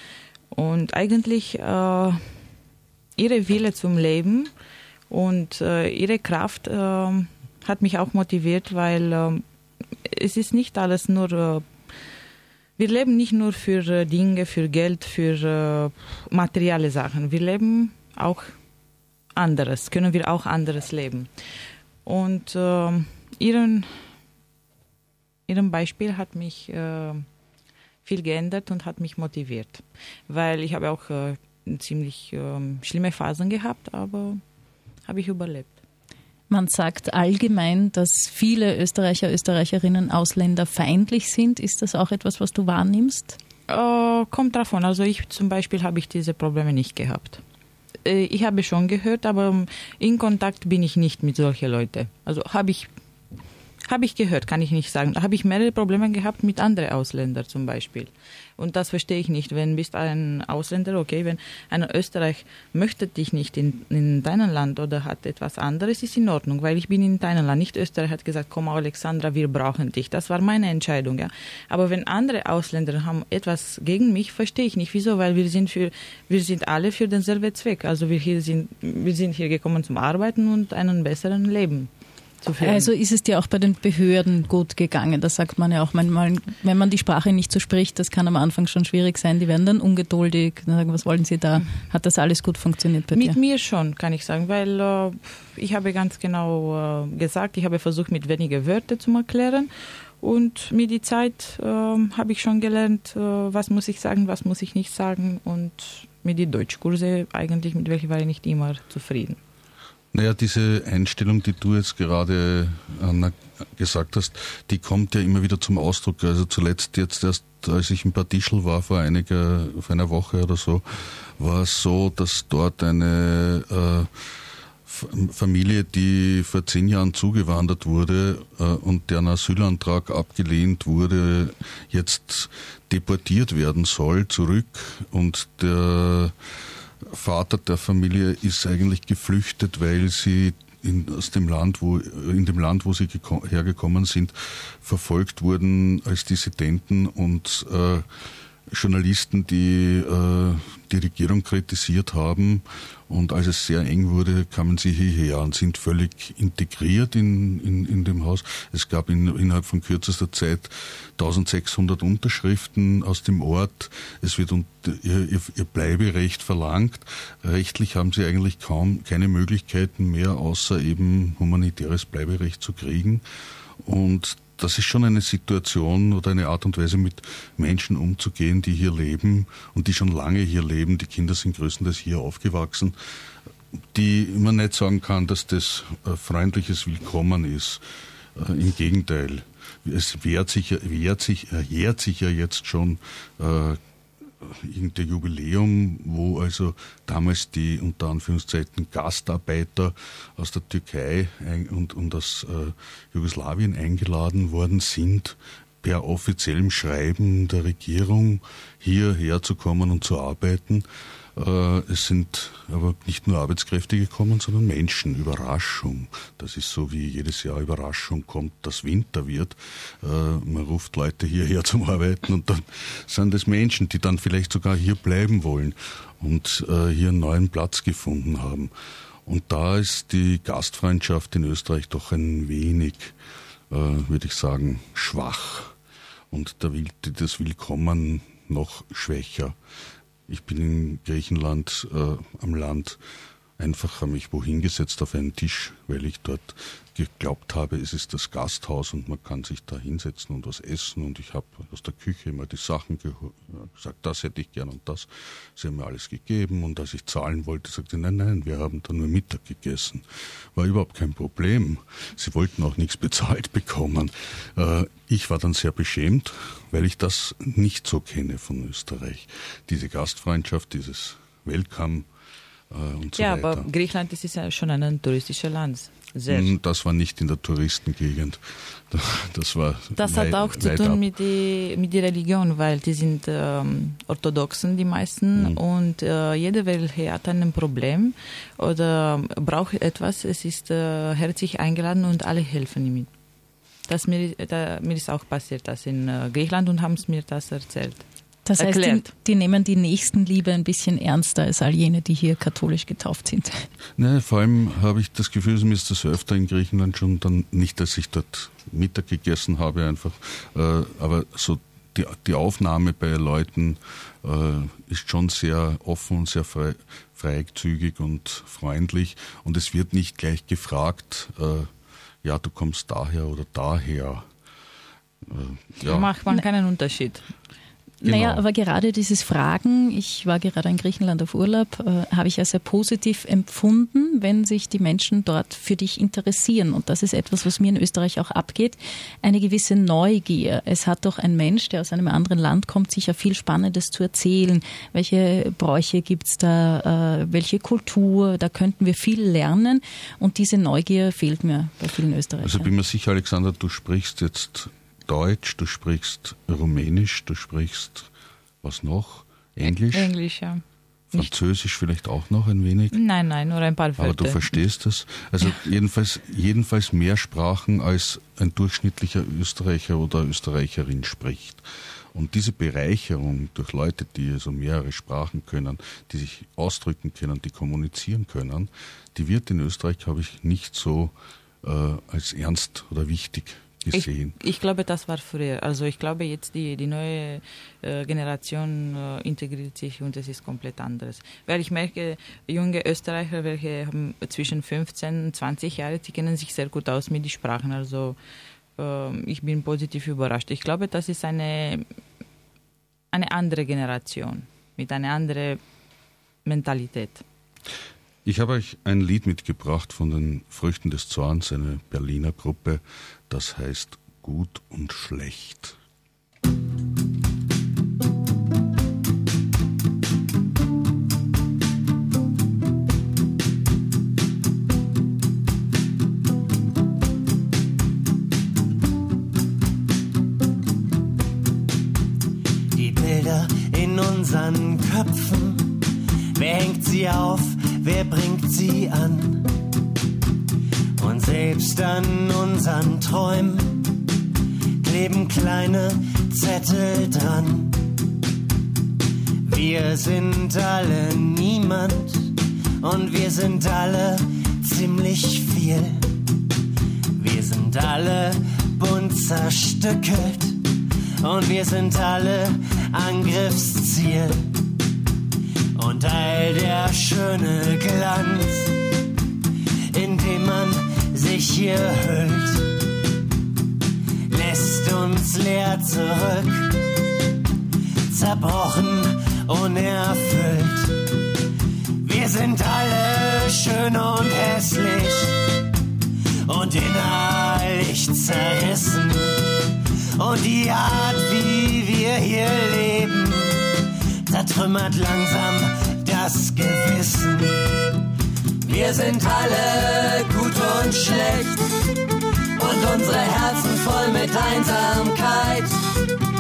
Und eigentlich äh, ihre Wille zum Leben und äh, ihre Kraft äh, hat mich auch motiviert, weil äh, es ist nicht alles nur, wir leben nicht nur für Dinge, für Geld, für materielle Sachen. Wir leben auch anderes, können wir auch anderes leben. Und äh, ihren, ihrem Beispiel hat mich äh, viel geändert und hat mich motiviert, weil ich habe auch äh, ziemlich ähm, schlimme Phasen gehabt, aber habe ich überlebt. Man sagt allgemein, dass viele Österreicher, Österreicherinnen ausländerfeindlich sind. Ist das auch etwas, was du wahrnimmst? Äh, kommt davon. Also ich zum Beispiel habe ich diese Probleme nicht gehabt. Äh, ich habe schon gehört, aber in Kontakt bin ich nicht mit solchen Leuten. Also habe ich habe ich gehört, kann ich nicht sagen. Da habe ich mehrere Probleme gehabt mit anderen Ausländern zum Beispiel. Und das verstehe ich nicht. Wenn bist ein Ausländer, okay, wenn ein Österreich möchte dich nicht in, in deinem Land oder hat etwas anderes, ist in Ordnung, weil ich bin in deinem Land. Nicht Österreich hat gesagt, komm Alexandra, wir brauchen dich. Das war meine Entscheidung, ja. Aber wenn andere Ausländer haben etwas gegen mich, verstehe ich nicht. Wieso? Weil wir sind für, wir sind alle für denselben Zweck. Also wir hier sind, wir sind hier gekommen zum Arbeiten und einen besseren Leben. Also ist es dir auch bei den Behörden gut gegangen. Das sagt man ja auch manchmal, wenn man die Sprache nicht so spricht, das kann am Anfang schon schwierig sein. Die werden dann ungeduldig, dann sagen, was wollen sie da? Hat das alles gut funktioniert bei Mit dir? mir schon, kann ich sagen, weil äh, ich habe ganz genau äh, gesagt, ich habe versucht, mit weniger Wörter zu erklären. Und mit der Zeit äh, habe ich schon gelernt, äh, was muss ich sagen, was muss ich nicht sagen. Und mit den Deutschkurse eigentlich, mit welchen war ich nicht immer zufrieden. Naja, diese Einstellung, die du jetzt gerade Anna, gesagt hast, die kommt ja immer wieder zum Ausdruck. Also zuletzt jetzt erst, als ich in Bad Ischl war, vor einiger, vor einer Woche oder so, war es so, dass dort eine äh, Familie, die vor zehn Jahren zugewandert wurde äh, und deren Asylantrag abgelehnt wurde, jetzt deportiert werden soll zurück und der Vater der Familie ist eigentlich geflüchtet, weil sie in, aus dem Land, wo, in dem Land, wo sie geko- hergekommen sind, verfolgt wurden als Dissidenten und äh, Journalisten, die äh, die Regierung kritisiert haben. Und als es sehr eng wurde, kamen sie hierher und sind völlig integriert in, in, in dem Haus. Es gab in, innerhalb von kürzester Zeit 1600 Unterschriften aus dem Ort. Es wird ihr, ihr, ihr Bleiberecht verlangt. Rechtlich haben sie eigentlich kaum keine Möglichkeiten mehr, außer eben humanitäres Bleiberecht zu kriegen. Und das ist schon eine Situation oder eine Art und Weise, mit Menschen umzugehen, die hier leben und die schon lange hier leben. Die Kinder sind größtenteils hier aufgewachsen, die man nicht sagen kann, dass das äh, freundliches Willkommen ist. Äh, Im Gegenteil. Es wehrt sich, wehrt sich, erjährt sich ja jetzt schon äh, irgendein Jubiläum, wo also damals die unter Anführungszeichen Gastarbeiter aus der Türkei und, und aus äh, Jugoslawien eingeladen worden sind, per offiziellem Schreiben der Regierung hierher zu kommen und zu arbeiten. Äh, es sind aber nicht nur Arbeitskräfte gekommen, sondern Menschen. Überraschung. Das ist so wie jedes Jahr Überraschung kommt, dass Winter wird. Äh, man ruft Leute hierher zum Arbeiten und dann sind es Menschen, die dann vielleicht sogar hier bleiben wollen und äh, hier einen neuen Platz gefunden haben. Und da ist die Gastfreundschaft in Österreich doch ein wenig, würde ich sagen, schwach. Und das Willkommen noch schwächer. Ich bin in Griechenland äh, am Land einfach habe mich wohin gesetzt auf einen Tisch, weil ich dort geglaubt habe, es ist das Gasthaus und man kann sich da hinsetzen und was essen. Und ich habe aus der Küche immer die Sachen gesagt, das hätte ich gern und das. Sie haben mir alles gegeben und als ich zahlen wollte, sagte sie, nein, nein, wir haben da nur Mittag gegessen. War überhaupt kein Problem. Sie wollten auch nichts bezahlt bekommen. Äh, ich war dann sehr beschämt, weil ich das nicht so kenne von Österreich. Diese Gastfreundschaft, dieses Welcome, und so ja, weiter. aber Griechenland das ist ja schon ein touristisches Land. Sehr. Hm, das war nicht in der Touristengegend. Das war Das hat auch zu tun mit der mit die Religion, weil die sind ähm, Orthodoxen, die meisten, mhm. und äh, jeder, welcher hat ein Problem oder braucht etwas, es ist äh, herzlich eingeladen und alle helfen ihm. Das mir, da, mir ist auch passiert, das in äh, Griechenland und haben mir das erzählt. Das heißt, die, die, nehmen die Nächstenliebe ein bisschen ernster als all jene, die hier katholisch getauft sind. Ne, vor allem habe ich das Gefühl, mir ist das öfter in Griechenland schon dann nicht, dass ich dort Mittag gegessen habe einfach, äh, aber so die, die Aufnahme bei Leuten äh, ist schon sehr offen und sehr frei, freizügig und freundlich und es wird nicht gleich gefragt, äh, ja, du kommst daher oder daher. Äh, ja. Da macht man keinen Unterschied. Genau. Naja, aber gerade dieses Fragen, ich war gerade in Griechenland auf Urlaub, äh, habe ich ja sehr positiv empfunden, wenn sich die Menschen dort für dich interessieren. Und das ist etwas, was mir in Österreich auch abgeht, eine gewisse Neugier. Es hat doch ein Mensch, der aus einem anderen Land kommt, sicher viel Spannendes zu erzählen. Welche Bräuche gibt's da, äh, welche Kultur, da könnten wir viel lernen. Und diese Neugier fehlt mir bei vielen Österreichern. Also bin mir sicher, Alexander, du sprichst jetzt Deutsch, du sprichst Rumänisch, du sprichst was noch? Englisch? Englisch, ja. Französisch vielleicht auch noch ein wenig? Nein, nein, nur ein paar Wörter. Aber du verstehst das? Also jedenfalls, jedenfalls mehr Sprachen, als ein durchschnittlicher Österreicher oder Österreicherin spricht. Und diese Bereicherung durch Leute, die also mehrere Sprachen können, die sich ausdrücken können, die kommunizieren können, die wird in Österreich, glaube ich, nicht so äh, als ernst oder wichtig gesehen? Ich, ich, glaube, das war früher. Also ich glaube, jetzt die, die neue äh, Generation äh, integriert sich und es ist komplett anderes. Weil ich merke, junge Österreicher, welche haben zwischen 15 und 20 Jahre, die kennen sich sehr gut aus mit den Sprachen. Also äh, ich bin positiv überrascht. Ich glaube, das ist eine, eine andere Generation mit einer anderen Mentalität. Ich habe euch ein Lied mitgebracht von den Früchten des Zorns, eine Berliner Gruppe, das heißt Gut und Schlecht. Die Bilder in unseren Köpfen, wer hängt sie auf? Wer bringt sie an? Und selbst an unseren Träumen kleben kleine Zettel dran. Wir sind alle niemand und wir sind alle ziemlich viel. Wir sind alle bunt zerstückelt und wir sind alle Angriffsziel. Der schöne Glanz, in dem man sich hier hüllt, lässt uns leer zurück, zerbrochen, unerfüllt. Wir sind alle schön und hässlich und innerlich zerrissen. Und die Art, wie wir hier leben, zertrümmert langsam das Gewissen. Wir sind alle gut und schlecht und unsere Herzen voll mit Einsamkeit.